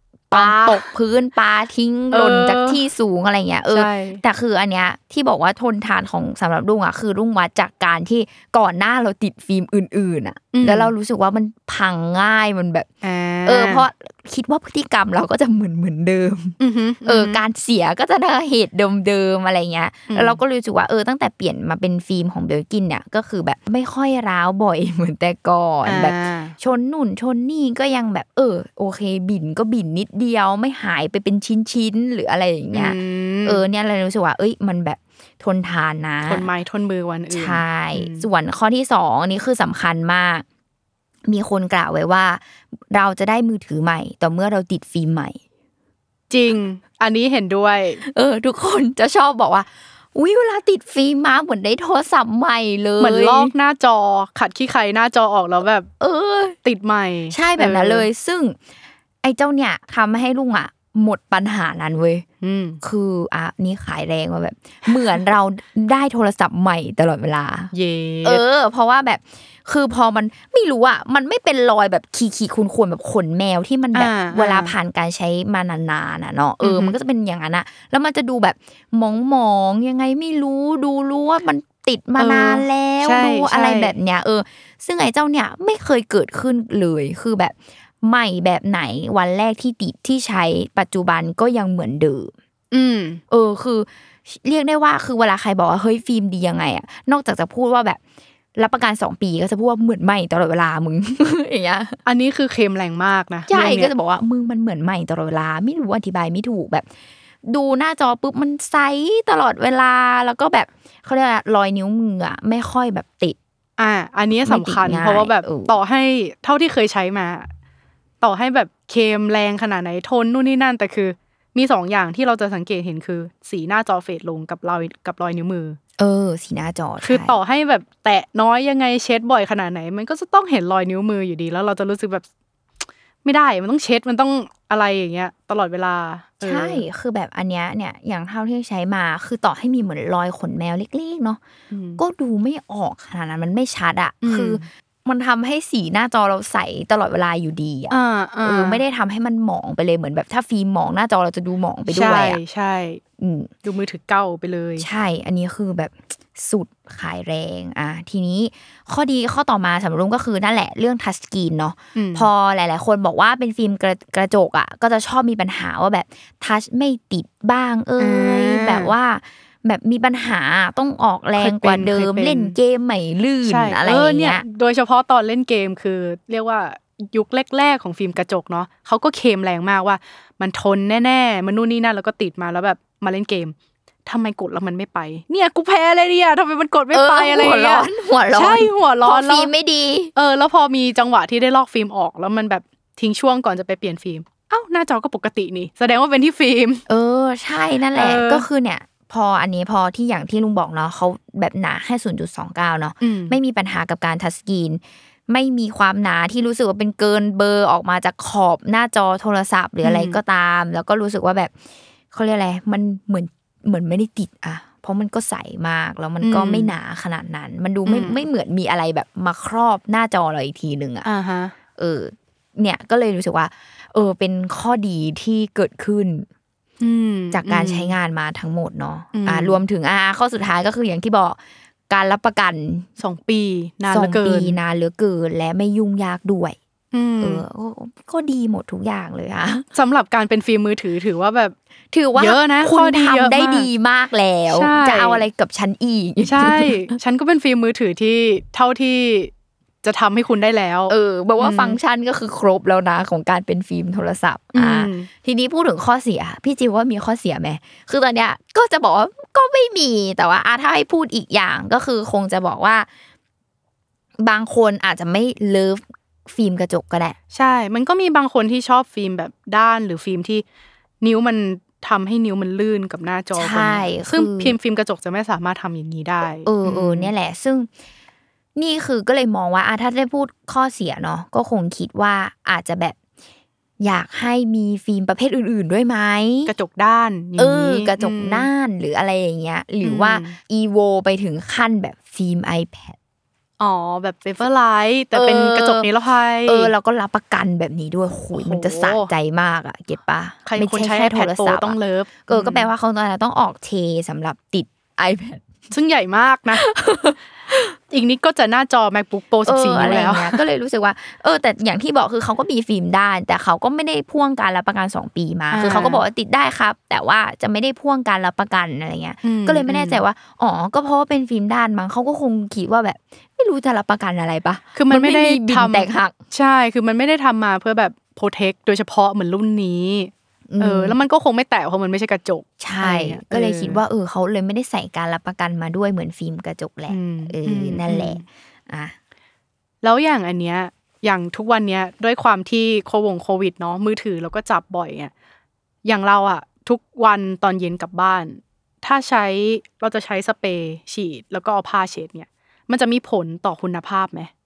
ปาตกพื้นปลาทิ้งห เออ ล่นจากที่สูงอะไรเงี้ยเออ ใช่ แต่คืออันเนี้ยที่บอกว่าทนทานของสำหรับรุ่งอ่ะคือรุ่งวัดจากการที่ก่อนหน้าเราติดฟิล์มอื่นๆอ่ะ แล้วเรารู้สึกว่ามันพังง่ายมันแบบ อ่า เออเพราะคิดว่าพฤติกรรมเราก็จะเหมือนเหมือนเดิม อือฮึ เออ การเสียก็จะได้เหตุเดิมๆอะไรเงี้ยแล้วเราก็รู้สึกว่าเออตั้งแต่เปลี่ยนมาเป็นฟิล์มของเบลกินเนี่ยก็คือแบบไม่ค่อยร้าวบ่อย เหมือนแต่ก่อน อ่า แบบชนนุ่นชนนี่ก็ยังแบบ เออ โอเค บินก็บินนิดเดียวไม่หายไปเป็นชิ้นๆหรืออะไรอย่างเงี้ย อืม เออเนี่ยเรารู้สึกว่าเอ้ย มันแบบทนทานนะ ทนไม้ทนมือวันอื่น ใช่ ส่วนข้อที่สองอันนี้คือสำคัญมาก มีคนกล่าวไว้ว่า เราจะได้มือถือใหม่ ต่อเมื่อเราติดฟิล์มใหม่ จริง อันนี้เห็นด้วย เออ ทุกคนจะชอบบอกว่า อุ้ยเวลาติดฟิล์มมาเหมือนได้โทรศัพท์ใหม่เลย เหมือนลอกหน้าจอ ขัดขี้ใครหน้าจอออกแล้วแบบ เออ ติดใหม่ ใช่แบบนั้น ออ เลย ซึ่ง ไอ้เจ้าเนี่ยทำให้ลุงอ่ะ หมดปัญหานั้นเว้ย อืม คืออ่ะนี่ขายแรงมาแบบ เหมือนเราได้โทรศัพท์ใหม่ตลอดเวลา เย่ เออ เพราะว่าแบบ คือพอมันไม่รู้อ่ะ มันไม่เป็นรอยแบบขีขีคูณคูณแบบขนแมวที่มันแบบ อ่า เวลาผ่านการใช้มานานๆน่ะเนาะ เออ อหือ มันก็จะเป็นอย่างนั้นอะแล้วมันจะดูแบบมองมองๆยังไงไม่รู้ ดูรู้ว่ามันติดมานานแล้ว เออใช่ ดูอะไร ใช่ แบบเนี้ย เออ ซึ่งไอ้เจ้าเนี่ยไม่เคยเกิดขึ้นเลย คือแบบใหม่แบบไหนวันแรกที่ติดที่ใช้ปัจจุบันก็ยังเหมือนเดิม อืม เออคือเรียกได้ว่าคือเวลาใครบอกว่าเฮ้ยฟิล์มดียังไงอะนอกจากจะพูดว่าแบบรับประกันสองปีก็จะพูดว่าเหมือนใหม่ตลอดเวลามึง อย่างเงี้ย อันนี้คือเคลมแรงมากนะ ใช่ก็เรื่องเนี้ย จะบอกว่ามึงมันเหมือนใหม่ตลอดเวลา ไม่รู้อธิบายไม่ถูกแบบ ดูหน้าจอปุ๊บมันใสตลอดเวลาแล้วก็แบบเขาเรียกอะไรรอยนิ้วมืออะไม่ค่อยแบบติด อ่า อันนี้สำคัญ ไม่ติดง่าย เพราะว่าแบบ เออ ต่อให้เท่าที่เคยใช้มา ต่อให้แบบเคลมแรงขนาดไหนทนนู่นนี่นั่น แต่คือ มีสองอย่างที่เราจะสังเกตเห็นคือ สีหน้าจอเฟดลงกับรอยกับรอยนิ้วมือ เออ สีหน้าจอ คือ ใช่ ต่อให้แบบแตะน้อยยังไงเช็ดบ่อยขนาดไหน มันก็จะต้องเห็นรอยนิ้วมืออยู่ดี แล้วเราจะรู้สึกแบบ ไม่ได้มันต้องเช็ดมันต้องอะไรอย่างเงี้ย ตลอดเวลาเออ ใช่คือแบบอันเนี้ยเนี่ยอย่างเท่าที่ใช้มาคือต่อให้มีเหมือนรอยขนแมวเล็กๆเนาะ อืม ก็ดูไม่ออกขนาดนั้นมันไม่ชัดอะ อืม คือ มันทำให้สีหน้าจอเราใสตลอดเวลาอยู่ดีอะ อ่า เออไม่ได้ทำให้มันหมองไปเลยเหมือนแบบถ้าฟิล์มหมองหน้าจอเราจะดูหมองไปด้วยอะ ใช่ใช่ อืม ดูมือถือเก่าไปเลย ใช่ อันนี้คือแบบสุดขายแรงอ่ะทีนี้ข้อดีข้อต่อมาสำหรับรุ่งก็คือนั่นแหละเรื่องทัชสกรีนเนาะ อืม พอหลาย ๆ คนบอกว่าเป็นฟิล์มกระกระจกอ่ะก็จะชอบมีปัญหาว่าแบบทัชไม่ติดบ้าง เอ้ย อ่า แบบว่า แบบมีปัญหาต้องออกแรงกว่าเดิม เคยเป็นเคยเป็น เล่นเกมไม่ลื่น ใช่ อะไร เอ อ อย่าง เนี่ เงี้ ย ย โดยเฉพาะตอนเล่นเกมคือ เรียกว่ายุคแรกๆของฟิล์มกระจกเนาะเขาก็เคลมแรงมากว่า มันทนแน่ๆ มันนู่นนี่นั่นแล้วก็ติดมาแล้วแบบมาเล่นเกมทำไมกดแล้วมันไม่ไป เนี่ยกูแพ้เลยเนี่ยทำไมมันกดไม่ไปอะไรอย่างเงี้ย หัวร้อน หัวร้อน ใช่หัวร้อน พ แล้ ฟิ ว ล์มไม่ดี เออแล้วพอมีจังหวะที่ได้ลอกฟิล์มออกแล้วมันแบบทิ้งช่วงก่อนจะไปเปลี่ยนฟิล์มเอ้าหน้าจอก็ปกตินี่ แสดงว่าเป็นที่ฟิล์ม เออ ใช่นั่นแหละ เออ ก็คือเนี่ย พออันนี้พอที่อย่างที่ลุงบอกเนาะเขาแบบหนาแค่ 0.29 เนาะ อืม ไม่มีปัญหากับการทัชสกรีน ไม่มีความหนาที่รู้สึกว่าเป็นเกินเบอร์ออกมาจากขอบหน้าจอโทรศัพท์หรืออะไร อืม ก็ตาม แล้วก็รู้สึกว่าแบบเขาเรียกอะไร มันเหมือนเหมือนไม่ได้ติดอะเพราะมันก็ใสมากแล้วมันก็ไม่หนาขนาดนั้น มันดูไม่ไม่เหมือนมีอะไรแบบมาครอบหน้าจอเราอีกทีหนึ่งอะ อ่าฮะ เออเนี่ยก็เลยรู้สึกว่า เออ เป็นข้อดีที่เกิดขึ้น อืม จากการใช้งานมาทั้งหมดเนาะ อืม อ่ารวมถึงอ่าข้อสุดท้ายก็คืออย่างที่บอก การรับประกัน สองปีนาน ส เห อ ลื ง อเกิ ปี น นานเหลือเกินและไม่ยุ่งยากด้วย อืม เออโอ้ก็ดีหมดทุกอย่างเลยอะ สำหรับการเป็นฟิล์มมือถือถือว่าแบบ ถือว่า เยอะนะ คุ ข้อ ณ ดีเยอะ ทำได้ มาก ดีมากแล้ว ใช่ จะเอาอะไรกับฉันอีก ใช่ ฉันก็เป็นฟิล์มมือถือที่เท่าที่จะทำให้คุณได้แล้ว เออแบบว่า อืม ฟังก์ชันก็คือครบแล้วนะของการเป็นฟิล์มโทรศัพท์อ่า อืม ทีนี้พูดถึงข้อเสีย พี่จิวว่ามีข้อเสียไหมคือตอนเนี้ยก็จะบอกว่าก็ไม่มีแต่ว่าอ่ะถ้าให้พูดอีกอย่างก็คือคงจะบอกว่า บางคนอาจจะไม่เลิฟฟิล์มกระจกก็ได้ ใช่ มันก็มีบางคนที่ชอบฟิล์มแบบด้านหรือฟิล์มที่นิ้วมันทำให้นิ้วมันลื่นกับหน้าจอ ใช่ คนซึ่ง คือ ฟิล์มฟิล์มกระจกจะไม่สามารถทำอย่างนี้ได้ เออเออเนี่ยแหละ ซึ่งนี่คือก็เลยมองว่าอ่ะถ้าได้พูดข้อเสียเนาะก็คงคิดว่าอาจจะแบบ อยากให้มีฟิล์มประเภทอื่น ๆ ด้วยไหม กระจกด้านย่าง เออ นี้ กระจก อืม น่านหรืออะไรอย่างเงี้ย หรืออ ม ว่า EVO ไปถึงขั้นแบบฟิล์ม iPad อ๋อแบบเปเปอร์ไลท์แต่เป็น เออ กระจกนิรภัย เออเราก็รับประกันแบบนี้ด้วยโหย โอ้โห มันจะสะใจมากอะเก็ตปะ ใคร ไม่ คน ใช่ ใช้ แค่โท iPad ร Pro ศัพท์ ต้ อะ องเลิฟ เออก็แปลว่าเขาตอนนั้นต้องออกเทสำหรับติด iPad ซึ่งใหญ่มากนะ อีกนิดก็จะหน้าจอ MacBook Pro เออ 14 อะไรนิ้วอ แล้ว ย่างเงี้ย ก็เลยรู้สึกว่า เออ แต่อย่างที่บอกคือเขาก็มีฟิล์มด้าน แต่เขาก็ไม่ได้พ่วงการรับประกัน 2 ปีมา อ่า คือเขาก็บอกว่าติดได้ครับ แต่ว่าจะไม่ได้พ่วงการรับประกันอะไรเงี้ย อืม ก็เลยไม่แน่ใจว่าอ๋อก็เพราะว่าเป็นฟิล์มด้านมั้งเขาก็คงคิดว่าแบบ ไม่รู้จะรับประกันอะไรปะ คือมันไม่ได้ บิน ทำ แตกหัก ใช่ คือมันไม่ได้ทำมาเพื่อแบบโปรเทคโดยเฉพาะเหมือนรุ่นนี้ อืม เออ แล้วมันก็คงไม่แตกเพราะมันไม่ใช่กระจก ใช่ อะไรอางงี้ ก็เลยคิดว่า ออ เออเขาเลยไม่ได้ใส่การรับประกันมาด้วยเหมือนฟิล์มกระจกแหละ อืม เอออ ม นั่นแหละอ่ะ แล้วอย่างอันเนี้ยอย่างทุกวันเนี้ยด้วยความที่โควงโควิดเนาะมือถือเราก็จับบ่อยอ่ะอย่างเราอ่ะ ทุกวันตอนเย็นกลับบ้าน ถ้าใช้เราจะใช้สเปรย์ฉีด แล้วก็เอาผ้าเช็ดเนี่ย มันจะมีผลต่อคุณภาพไหม